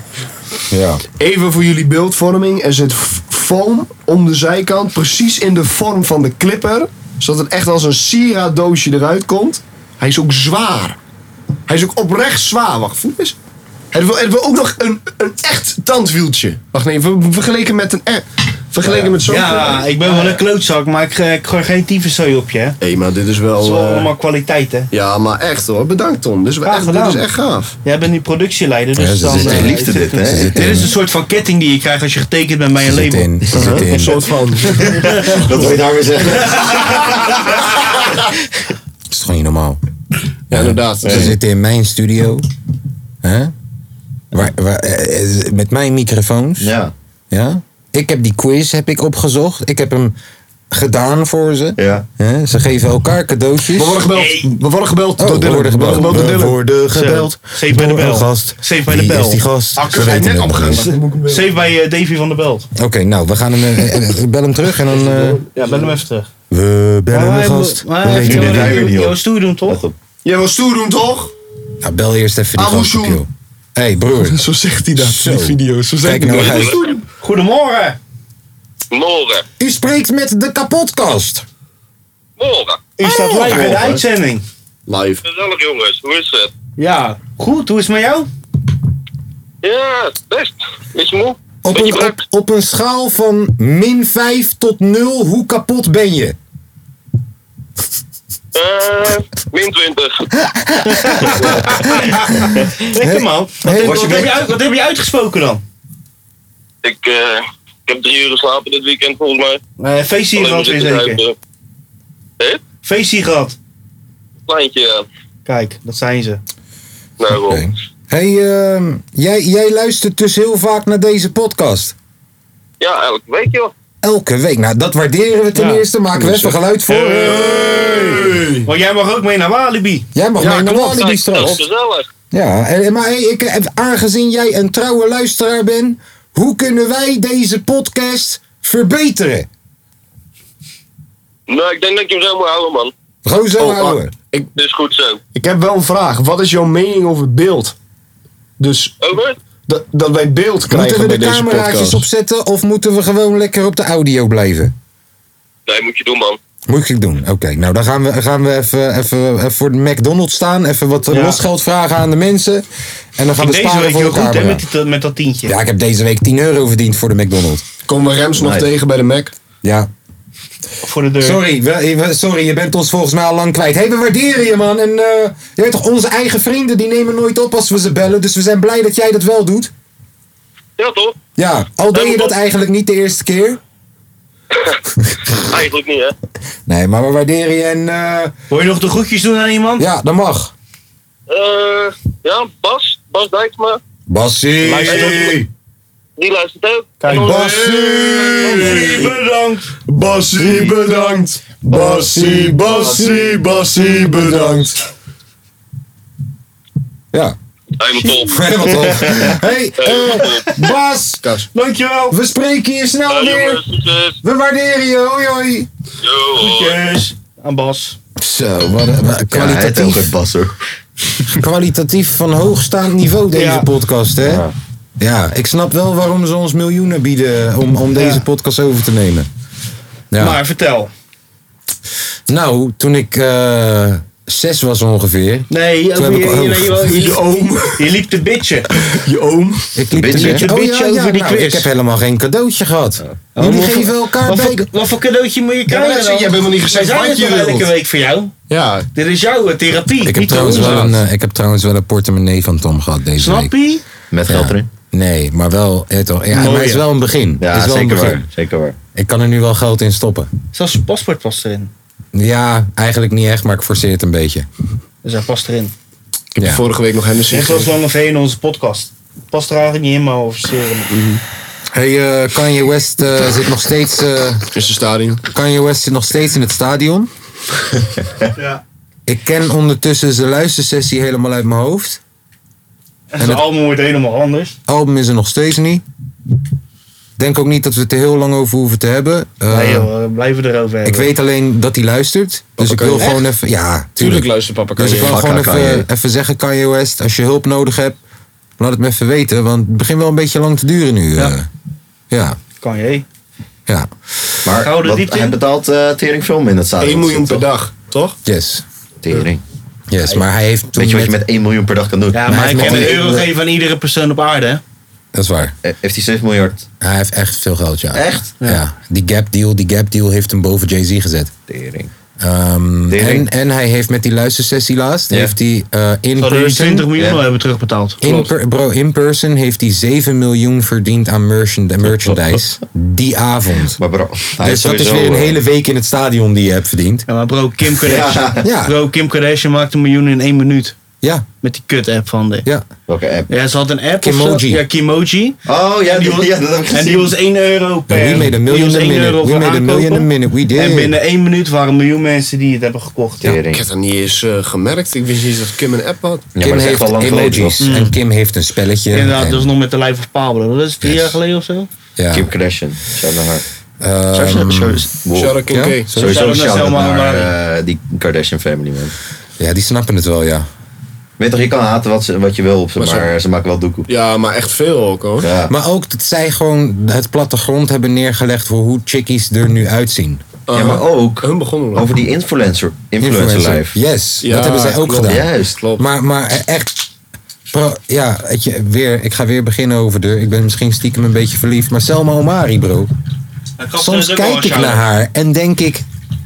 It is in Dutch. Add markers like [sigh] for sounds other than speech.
Ja. Even voor jullie beeldvorming. Er zit f- foam om de zijkant, precies in de vorm van de clipper. Zodat het echt als een sieradoosje eruit komt. Hij is ook zwaar. Hij is ook oprecht zwaar. Wacht, voel eens. Het wil, het wil ook nog een, een echt tandwieltje. Wacht, nee, ver- vergeleken met een... e- Vergeleken met zo'n... Ja, ik ben wel een klootzak, maar ik, eh, ik gooi geen tyfuszooi op je. hè. Het Hé, maar dit is wel... is wel eh, allemaal kwaliteit, hè. Ja, maar echt hoor. Bedankt Tom. Dit is, wel Graag echt, dit gedaan. is echt gaaf. Jij bent nu productieleider, dus Ja, ze dan... zitten eh, in liefde dit, [laughs] hè? Dit is een soort van ketting die je krijgt als je getekend bent bij een Er zit label. in. Er zit in. van... [laughs] Dat wil je daar weer zeggen. Dat is gewoon niet normaal. Ja, inderdaad. Ze zitten in mijn studio. Hè? Waar, waar, eh, eh, met mijn microfoons. Dus, Ja. Ja? Ik heb die quiz heb ik opgezocht. Ik heb hem gedaan voor ze. Ja. Hè? Ze geven elkaar cadeautjes. We worden gebeld. We worden gebeld Oh, door Dylan. we worden gebeld. door We Dylan. worden gebeld. Safe bij de door bel. een gast. Safe bij de Wie bel. is die gast? Akker, Ze hij weten het nog niet. Save bij eh, Davy van der Belt. Oké, nou, we gaan hem, eh, eh, eh, bel hem terug en dan... eh, Ja, ben hem even terug. we bellen een gast. Maar We hij heeft weten je het wel- niet. weer jou- niet op. jou stoer doen, toch? Let op. Jij wil stoer doen, toch? Nou, bel eerst even die Abu gast op, Soen. joh. Hé, hey, broer. Zo zegt hij dat Zo. in die video's. Zo zegt Kijk hij nou dat. uit. Goedemorgen. Morgen. U spreekt met de kapotkast. Morgen. U staat live in de uitzending. Live. Gezellig jongens, hoe is het? Ja, goed. Hoe is het met jou? Ja, best. Beetje moe. Op Beetje een, brak. op, op een schaal van min 5 tot 0, hoe kapot ben je? Eh, min 20. Lekker man. Wat, heb, was wat, je heb je uit- wat heb je uitgesproken dan? Ik, eh, ik heb drie uur geslapen dit weekend volgens mij. Eh feestje hier gehad moest ik weer het zeker. huilen. Feestje hier gehad. Kleintje, ja. Kijk, dat zijn ze. Nou, wel. Oké. Hey, ehm, jij, jij luistert dus heel vaak naar deze podcast. Ja, elke week joh. Elke week. Nou, dat waarderen we ten Ja. eerste. Maken we even geluid voor. eh. Want jij mag ook mee naar Walibi. Jij mag mee naar Walibi Kijk, Dat is straks. gezellig. Ja, en- en maar hey, ik, eh, aangezien jij een trouwe luisteraar bent, hoe kunnen wij deze podcast verbeteren? Nou, ik denk dat ik hem zo moet houden man. Gewoon zo Oh, houden. ah, ik, Dus goed zo. ik heb wel een vraag. Wat is jouw mening over beeld? Dus Over? dat, dat wij beeld Moeten krijgen we bij de deze cameraatjes podcast. opzetten of moeten we gewoon lekker op de audio blijven? Nee, moet je doen man. Moet ik doen? Oké, nou dan gaan we, gaan we even, even, even voor de McDonald's staan. Even wat Ja. losgeld vragen aan de mensen. En dan gaan Ging we deze sparen week voor heel de goed hè, camera. met, die- met dat tientje. Ja, ik heb deze week 10 euro verdiend voor de McDonald's. Komen we Rems nog Nice. tegen bij de Mac? Ja. Voor de deur. Sorry, we- we- sorry, je bent ons volgens mij al lang kwijt. Hé, hey, we waarderen je man. En eh, je weet toch, onze eigen vrienden die nemen nooit op als we ze bellen. Dus we zijn blij dat jij dat wel doet. Ja toch? Ja, al deed je dat eigenlijk niet de eerste keer. Eigenlijk niet hè. Nee, maar we waarderen je en eh, Wil je nog de groetjes doen aan iemand? ja, dat mag. Eh, ja, Bas. Bas Dijksma. Bassie! Luister. Die luistert ook. Kijk, En onze- Hey, Bedankt. Bassie bedankt. Bassie, Bassie, [laughs] Bassie bedankt. Ja, Helemaal top. verder wat toch. hey, Helemaal eh, top. Bas! Kas. Dankjewel. We spreken je snel Nou, jongens, weer. succes. We waarderen je. Hoi hoi. Yo, hoi. Yes. Aan Bas. Zo, wat een wat een Ja, hij heeft ook een kwalitatief, bas hoor. kwalitatief van hoogstaand niveau deze Ja. podcast, hè? Ja. ik snap wel waarom ze ons miljoenen bieden om, om deze Ja. podcast over te nemen. Ja. Maar vertel. Nou, toen ik eh, zes was ongeveer, Nee, Toen over heb je, ik je, ook- nee, [laughs] je- je- Je oom, je liep te bitchen. je oom. ik liep Beetje, een hè? Beetje over die nou, quiz. ik heb helemaal geen cadeautje gehad. Jullie Oh, Wat voor- geven elkaar wat bij. voor, wat voor cadeautje moet je krijgen maar dan? jij bent nog niet gezegd We zijn wat het je toch wilt. elke week voor jou. Ja, Dit is jouw eh, therapie. Ik heb, Niet trouwens onze. wel een, eh, ik heb trouwens wel een portemonnee van Tom gehad deze week. Snap je? Met geld erin. Nee, maar wel. Ja, toch, ja, maar Mooi, het is hè? wel een begin. Het Ja, is wel een zeker begin. waar. Zeker waar. Ik kan er nu wel geld in stoppen. Zelfs je paspoort was erin. Ja, eigenlijk niet echt, maar ik forceer het een beetje. Dus hij past erin. Ik heb Ja. vorige week nog Hennessy Net zoals gegeven. Lange V in onze podcast. Past er eigenlijk niet helemaal over serum. Hey, eh, Kanye West eh, zit nog steeds... eh, in zijn stadion. Kanye West zit nog steeds in het stadion. Ja. Ik ken ondertussen zijn luistersessie helemaal uit mijn hoofd. En zijn dat- album wordt helemaal anders. Album is er nog steeds niet. Denk ook niet dat we het er heel lang over hoeven te hebben. Eh, nee joh, we blijven erover ik hebben. weet alleen dat hij luistert. Dus ik wil Kanye. gewoon even... Ja, Tuurlijk tuurlijk. luister papa Dus ik Kanye. wil Fuck gewoon aan Kanye. even, even zeggen, Kanye West, als je hulp nodig hebt, laat het me even weten. Want het begint wel een beetje lang te duren nu. Ja. eh. ja, Kan je. ja. Maar Gouden wat, diepte hij in? betaalt eh tering veel in het stadion. 1 miljoen per Toch? dag, toch? Yes. Tering. Yes, maar hij heeft toen Weet je wat je met 1 miljoen per dag kan doen? [laughs] Ja, hij maar hij heeft kan wel een een- euro geven aan iedere persoon op aarde. hè? Dat is waar. Eh, Heeft hij 7 miljard? Hij heeft echt veel geld, ja. Echt? Ja. Die Gap Deal, die Gap Deal heeft hem boven Jay-Z gezet. Tering. Ehm, en, Tering. en hij heeft met die luistersessie laatst, Ja. heeft hij eh, in Zouden we 20 person... miljoen Ja. al hebben terugbetaald. In per- bro, in person heeft hij 7 miljoen verdiend aan merchand- [laughs] merchandise die avond. Maar bro, hij dus dat is weer een eh, hele week in het stadion die je hebt verdiend. Ja, maar bro, Kim Kardashian. Ja. Bro, Kim Kardashian maakt een miljoen in één minuut. Ja, Met die kut-app van de. ja. Welke app? Ja, ze had een app. of zo. Kimoji. Ja, Kimoji. Oh [laughs] ja, die, was- ja, dat heb ik gezien. En die was 1 euro per. we made a die million was a 1 minute. euro We voor made a aankopen. million a minute. We did. En binnen 1 minuut waren een miljoen mensen die het hebben gekocht. Tering. Ik heb dat niet eens eh, gemerkt. Ik wist niet eens dat Kim een app had. Ja, Kim maar dat is echt heeft wel lang geleden, emojis. toch? Mm. En Kim heeft een spelletje. Inderdaad, En- dat is nog met de lijf of Pablo. Dat is vier Yes. jaar geleden of zo. ja. Kim Kardashian. Shout naar haar. Ehm, Shout- shout- Shout out Kim Oh, ja? K. Sorry. Sowieso Shout-out naar shout Selma naar Hamari. eh, die Kardashian family, man. ja, die snappen het wel, ja. Weet toch, je kan haten wat, ze, wat je wil op ze, maar, Maar ze- ze maken wel doekoe. Ja, maar echt veel ook hoor. Ja. Maar ook dat zij gewoon het plattegrond hebben neergelegd voor hoe chickies er nu uitzien. ja, maar ook Hun begonnen dat. over die influencer, influencer, life. Yes, Ja, dat hebben zij ook klopt. gedaan. Juist. Klopt. Maar, maar echt. Bro, ja, weet je, weer, ik ga weer beginnen over de. Ik ben misschien stiekem een beetje verliefd. Maar Selma Omari, bro. Soms kijk ik naar haar en denk ik.